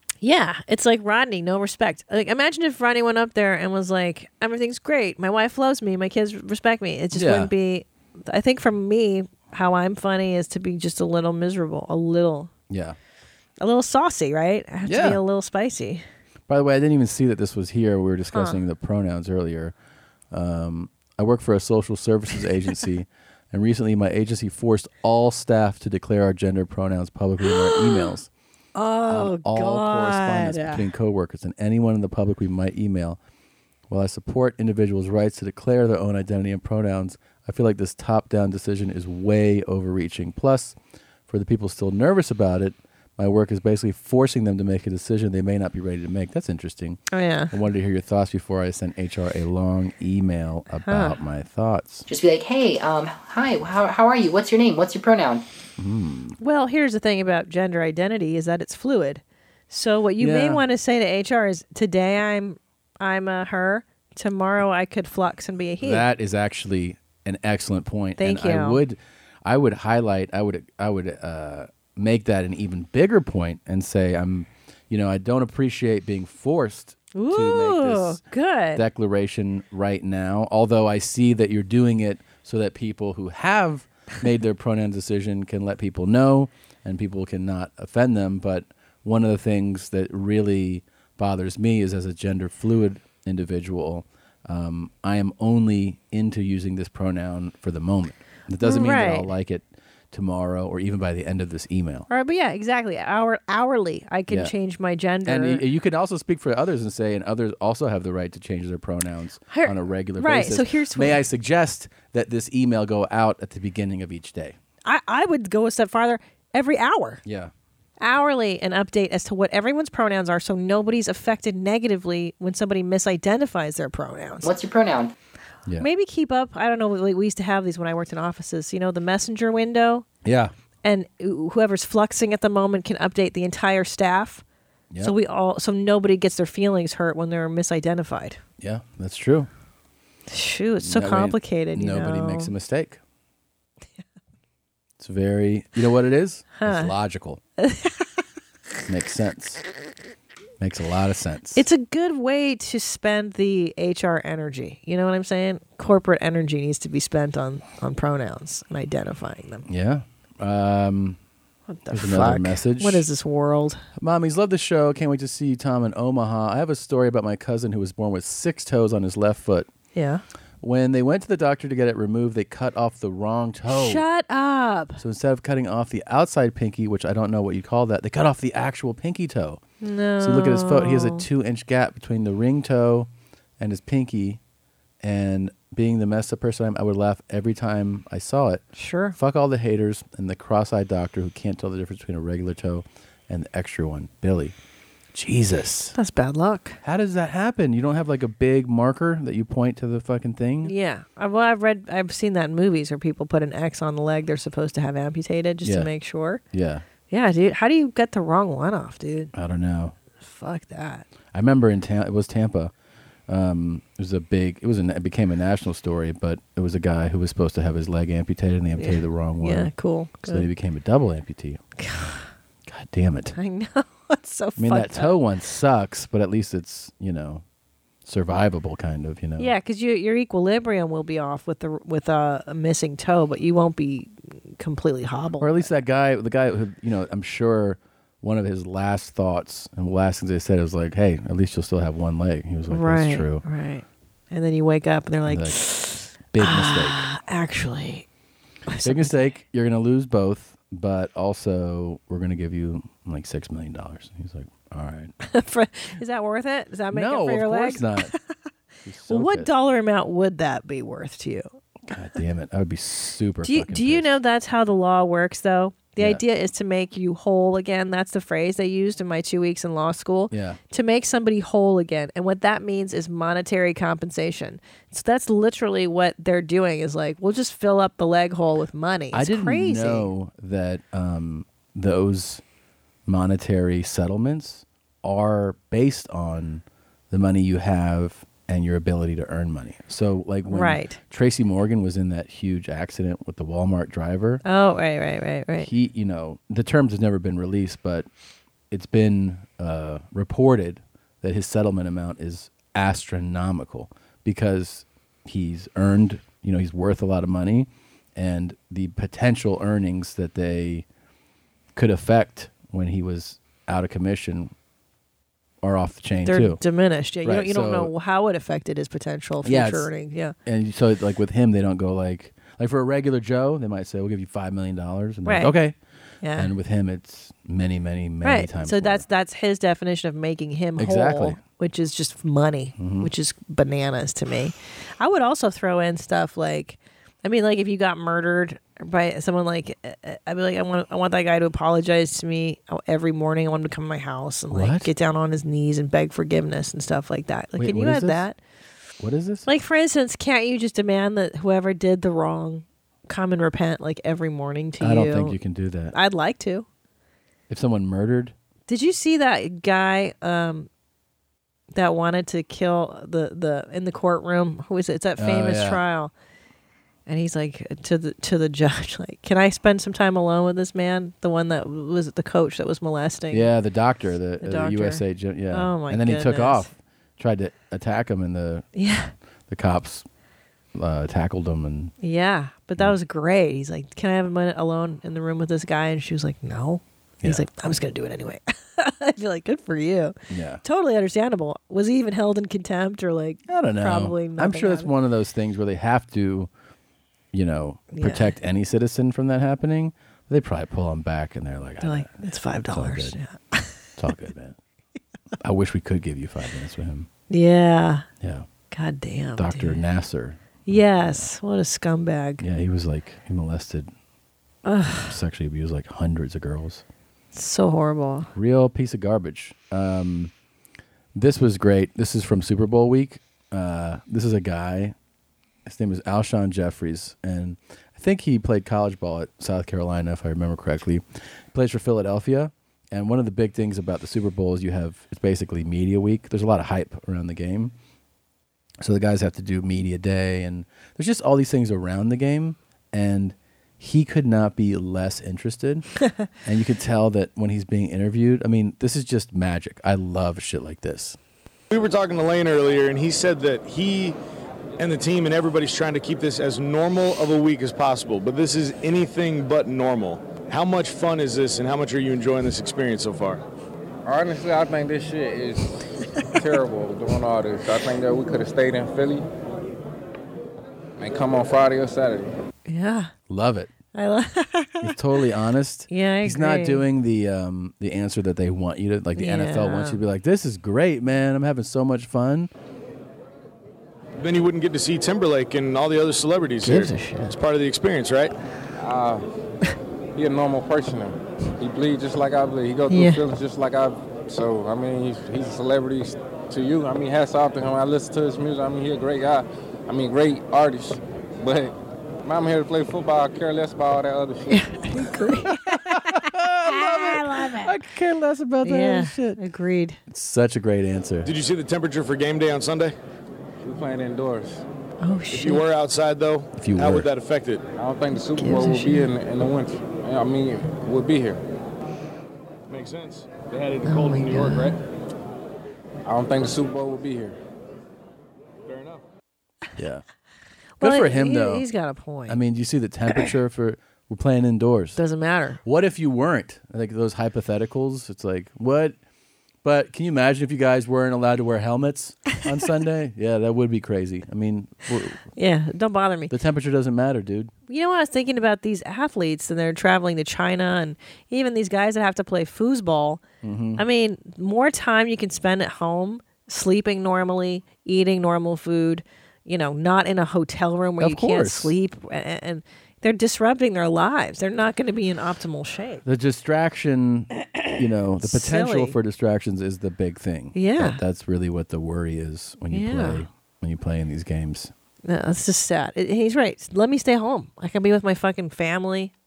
Yeah, it's like Rodney, no respect. Like imagine if Rodney went up there and was like, "Everything's great. My wife loves me. My kids respect me." It just Yeah. wouldn't be. I think for me, how I'm funny is to be just a little miserable, a little, Yeah. a little saucy, right? I have to be Yeah. a little spicy. By the way, I didn't even see that this was here. We were discussing the pronouns earlier. Um, I work for a social services agency, and recently my agency forced all staff to declare our gender pronouns publicly in our emails. Um, Oh all correspondence between coworkers and anyone in the public we might email. While I support individuals' rights to declare their own identity and pronouns, I feel like this top-down decision is way overreaching. Plus, for the people still nervous about it, my work is basically forcing them to make a decision they may not be ready to make. That's interesting. Oh, yeah. I wanted to hear your thoughts before I sent HR a long email about my thoughts. Just be like, hey, um, hi, how, how are you? What's your name? What's your pronoun? Mm. Well, here's the thing about gender identity is that it's fluid. So what you may Yeah. want to say to HR is today I'm I'm a her, tomorrow I could flux and be a he. That is actually an excellent point. Thank and I you. would I would highlight I would I would uh, make that an even bigger point and say I'm you know, I don't appreciate being forced Ooh, this good. declaration right now, although I see that you're doing it so that people who have made their pronoun decision can let people know and people cannot offend them. But one of the things that really bothers me is as a gender fluid individual. Um, I am only into using this pronoun for the moment. It doesn't mean that I'll Right. like it tomorrow or even by the end of this email. All right, but yeah, exactly. Hour hourly, I can Yeah. change my gender. And you, you can also speak for others and say, and others also have the right to change their pronouns Here- on a regular right, basis. so here's May what- I suggest that this email go out at the beginning of each day? I, I would go a step farther every hour, Yeah. hourly, an update as to what everyone's pronouns are, so nobody's affected negatively when somebody misidentifies their pronouns. What's your pronoun? Yeah. Maybe keep up. I don't know. Like we used to have these when I worked in offices. You know, the messenger window, Yeah. and whoever's fluxing at the moment can update the entire staff. Yeah. So we all, so nobody gets their feelings hurt when they're misidentified. Yeah, that's true. Shoot, it's so Nobody- complicated. you nobody know. makes a mistake. It's very, you know what it is? Huh. It's logical. Makes sense. Makes a lot of sense. It's a good way to spend the HR energy. You know what I'm saying? Corporate energy needs to be spent on on pronouns and identifying them. Yeah. Um, what the another fuck? message. What is this world? Mommies love the show. Can't wait to see you, Tom in Omaha. I have a story about my cousin who was born with six toes on his left foot. Yeah. When they went to the doctor to get it removed, they cut off the wrong toe. Shut up. So instead of cutting off the outside pinky, which I don't know what you call that, they cut off the actual pinky toe. No. So you look at his foot, he has a No. two inch gap between the ring toe and his pinky. And being the messed up person I am, I would laugh every time I saw it. Sure. Fuck all the haters and the cross eyed doctor who can't tell the difference between a regular toe and the extra one. Billy. Jesus. That's bad luck. How does that happen? You don't have like a big marker that you point to the fucking thing? Yeah. I- Well, I've read, I've seen that in movies where people put an X on the leg they're supposed to have amputated just Yeah. to make sure. Yeah. Yeah, dude. How do you get the wrong one off, dude? I don't know. Fuck that. I remember in Tam it was Tampa. Um, it was a big. It was a. It became a national story, but it was a guy who was supposed to have his leg amputated, and they amputated Yeah. the wrong one. Yeah, cool. So then he Good. became a double amputee. God damn it! I know. It's so I mean, that fucked up. toe one sucks, but at least it's you know survivable, kind of. You know. Yeah, because you, your equilibrium will be off with the with a, a missing toe, but you won't be completely hobbled. Or at least that guy, the guy who you know, I'm sure one of his last thoughts and last things they said was like, "Hey, at least you'll still have one leg." He was like, right, "That's true." Right. And then you wake up and they're like, Like, big "Ah, actually, Big mistake. You're gonna lose both, but also we're gonna give you like six million dollars. He's like, all right. for, is that worth it? Does that make no, it for of your course legs? not. well, what it. dollar amount would that be worth to you? God damn it! I would be super. do you, fucking do you know that's how the law works though the Yeah. idea is to make you whole again that's the phrase they used in my two weeks in law school Yeah. to make somebody whole again and what that means is monetary compensation so that's literally what they're doing is like we'll just fill up the leg hole with money it's I didn't crazy know that um, those monetary settlements are based on the money you have and your ability to earn money. So, like when Right. Tracy Morgan was in that huge accident with the Walmart driver. oh right right right right He, you know, the terms has never been released, but it's been uh, reported that his settlement amount is astronomical because he's earned, you know, he's worth a lot of money, and the potential earnings that they could affect when he was out of commission are off the chain they're too. diminished yeah you Right, don't, you so- don't know how it affected his potential future it's- earning yeah And so, like with him, they don't go like like for a regular Joe, they might say, "We'll give you five million dollars," and they're like, Right. okay. Yeah. And with him, it's many, many, many right times. so that's that's his definition of making him Exactly. Mm-hmm. whole which is just money which is bananas to me i would also throw in stuff like i mean like if you got murdered by someone like uh, uh, i'd be like i want i want that guy to apologize to me oh, every morning i want him to come to my house and like What? get down on his knees and beg forgiveness and stuff like that like Wait, can what you is add this? that What is this? like for instance can't you just demand that whoever did the wrong come and repent like every morning to I you don't think you can do that. i'd like to if someone murdered, Did you see that guy um that wanted to kill the the in the courtroom? Who is it? It's that Oh, famous yeah. trial. And he's like uh, to the to the judge, like, "Can I spend some time alone with this man? The one that was the coach that was molesting." yeah, the doctor, the, The uh, doctor. USA, gen- yeah. Oh, my And then he took goodness. off, tried to attack him, and the Yeah. the cops uh, tackled him, and Yeah, but that was great. He's like, "Can I have a minute alone in the room with this guy?" And she was like, "No." He's like, I'm just gonna do it anyway. I feel like good for you. Yeah. Totally understandable. Was he even held in contempt or like? I don't know. Probably. I'm nothing sure that's happened. one of those things where they have to, you know, Yeah. protect any citizen from that happening. They probably pull them back and they're like, They're "Ah, like, "It's all $5." good. It's all good, man. I wish we could give you five minutes with him. Yeah. Yeah. God damn. Dr. dude. Nasser. Yes. What a scumbag. Yeah, he was like, he molested, Ugh. sexually abused like hundreds of girls. So horrible. Real piece of garbage. Um, this was great. This is from Super Bowl week. Uh, this is a guy. His name was Alshon Jeffries, and I think he played college ball at South Carolina, if I remember correctly. He plays for Philadelphia, and one of the big things about the Super Bowl is you have it's basically media week. There's a lot of hype around the game, so the guys have to do media day, and there's just all these things around the game, and he could not be less interested. and you could tell that when he's being interviewed, I mean, this is just magic. I love shit like this. We were talking to Lane earlier, and he said that he and the team and everybody's trying to keep this as normal of a week as possible, but this is anything but normal. How much fun is this, and how much are you enjoying this experience so far? Honestly, I think this shit is terrible doing all this. I think that we could have stayed in Philly and come on Friday or Saturday. Yeah. Love it. I love. He's totally honest. Yeah, I he's agree. not doing the um, the answer that they want you to like. The NFL wants Yeah. you to be like, "This is great, man. I'm having so much fun." Then you wouldn't get to see Timberlake and all the other celebrities Gives here. a shit. It's part of the experience, right? Uh, he a normal person. now. He bleed just like I bleed. He go through Yeah. feelings just like I. So I mean, he's, he's a celebrity to you. I mean, hats off to him. I listen to his music. I mean, he's a great guy. I mean, great artist. But if I'm here to play football. I care less about all that other shit. I love it. I could care less about that other shit. Agreed. Such a great answer. Did you see the temperature for game day on Sunday? We playing indoors. Oh If you were outside, though, If you how were. would that affect it? I don't think the Super Gives Bowl a will be shit. in, in the winter. I mean, we'll be here. Makes sense. They had it cold in New York, right? I don't think the Super Bowl will be here. Yeah. Well, Good for he- him he- though. he's got a point. I mean, you see the temperature for we're playing indoors. Doesn't matter. What if you weren't? Like those hypotheticals. It's like what? But can you imagine if you guys weren't allowed to wear helmets on Sunday? yeah, that would be crazy. I mean, we're- Yeah. Don't bother me. the temperature doesn't matter, dude. You know what I was thinking about these athletes and they're traveling to China and even these guys that have to play foosball. Mhm. I mean, more time you can spend at home, sleeping normally, eating normal food, you know, not in a hotel room where Of you can't course. sleep a- a- and they're disrupting their lives. They're not going to be in optimal shape. The distraction, you know, the potential Silly. for distractions is the big thing. Yeah. That- that's really what the worry is when you Yeah. play when you play in these games. No, that's just sad. It- he's right. Let me stay home. I can be with my fucking family.